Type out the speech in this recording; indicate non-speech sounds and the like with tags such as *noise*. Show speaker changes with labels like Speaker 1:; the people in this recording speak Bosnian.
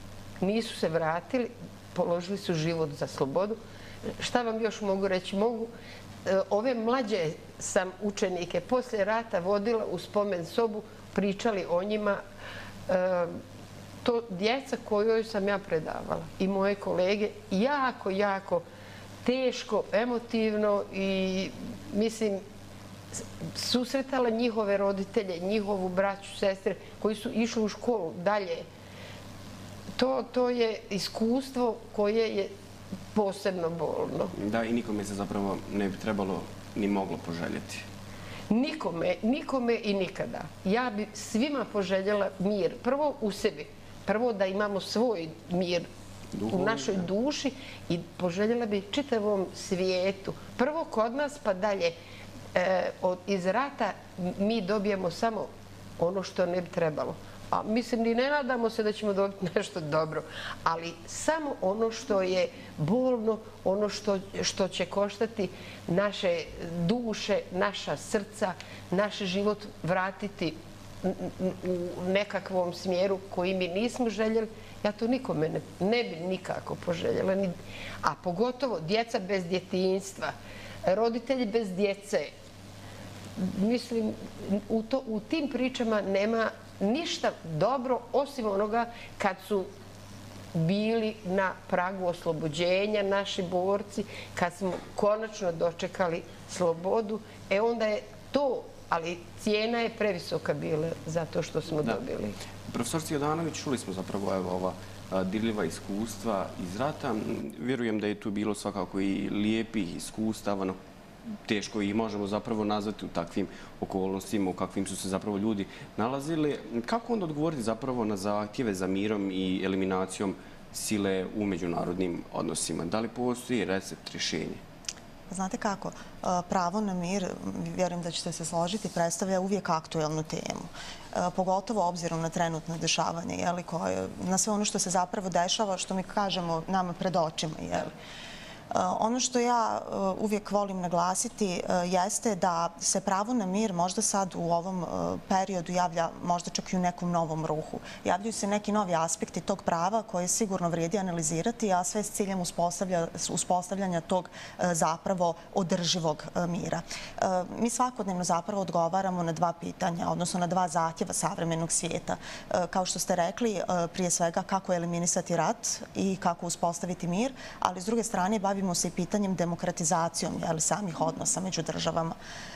Speaker 1: nisu se vratili, položili su život za slobodu. Šta vam još mogu reći? Mogu e, ove mlađe sam učenike poslije rata vodila u spomen sobu, pričali o njima, e, to djeca kojoj sam ja predavala i moje kolege jako, jako teško, emotivno i mislim susretala njihove roditelje, njihovu braću, sestre koji su išli u školu dalje. To, to je iskustvo koje je posebno bolno.
Speaker 2: Da, i nikome se zapravo ne bi trebalo ni moglo poželjeti.
Speaker 1: Nikome, nikome i nikada. Ja bi svima poželjela mir. Prvo u sebi prvo da imamo svoj mir u našoj duši i poželjela bi čitavom svijetu. Prvo kod nas pa dalje. E, iz rata mi dobijemo samo ono što ne bi trebalo. A mislim, ni ne nadamo se da ćemo dobiti *laughs* nešto dobro, ali samo ono što je bolno, ono što će koštati naše duše, naša srca, naš život vratiti u nekakvom smjeru koji mi nismo željeli, ja to nikome ne bi nikako poželjela. A pogotovo djeca bez djetinjstva, roditelji bez djece. Mislim, u tim pričama nema ništa dobro osim onoga kad su bili na pragu oslobođenja naši borci, kad smo konačno dočekali slobodu, e onda je to ali cijena je previsoka bila za to što smo dobili.
Speaker 2: Profesor Cijodanović, čuli smo zapravo ova dirljiva iskustva iz rata. Vjerujem da je tu bilo svakako i lijepih iskustava, no teško ih možemo zapravo nazvati u takvim okolnostima, u kakvim su se zapravo ljudi nalazili. Kako onda odgovoriti zapravo na zahtjeve za mirom i eliminacijom sile u međunarodnim odnosima? Da li postoji recept rješenja?
Speaker 3: Pa znate kako, e, pravo na mir, vjerujem da ćete se složiti, predstavlja uvijek aktuelnu temu. E, pogotovo obzirom na trenutno dešavanje, na sve ono što se zapravo dešava, što mi kažemo nama pred očima. Eh, Eh, ono što ja eh, uvijek volim naglasiti eh, jeste da se pravo na mir možda sad u ovom periodu javlja možda čak i u nekom novom ruhu. Javljaju se neki novi aspekti tog prava koje sigurno vrijedi analizirati, a sve s ciljem uspostavljanja tog zapravo održivog mira. Mi svakodnevno zapravo odgovaramo na dva pitanja, odnosno na dva zahtjeva savremenog svijeta. Kao što ste rekli, prije svega kako eliminisati rat i kako uspostaviti mir, ali s druge strane bavimo bavimo se i pitanjem demokratizacijom samih odnosa među državama.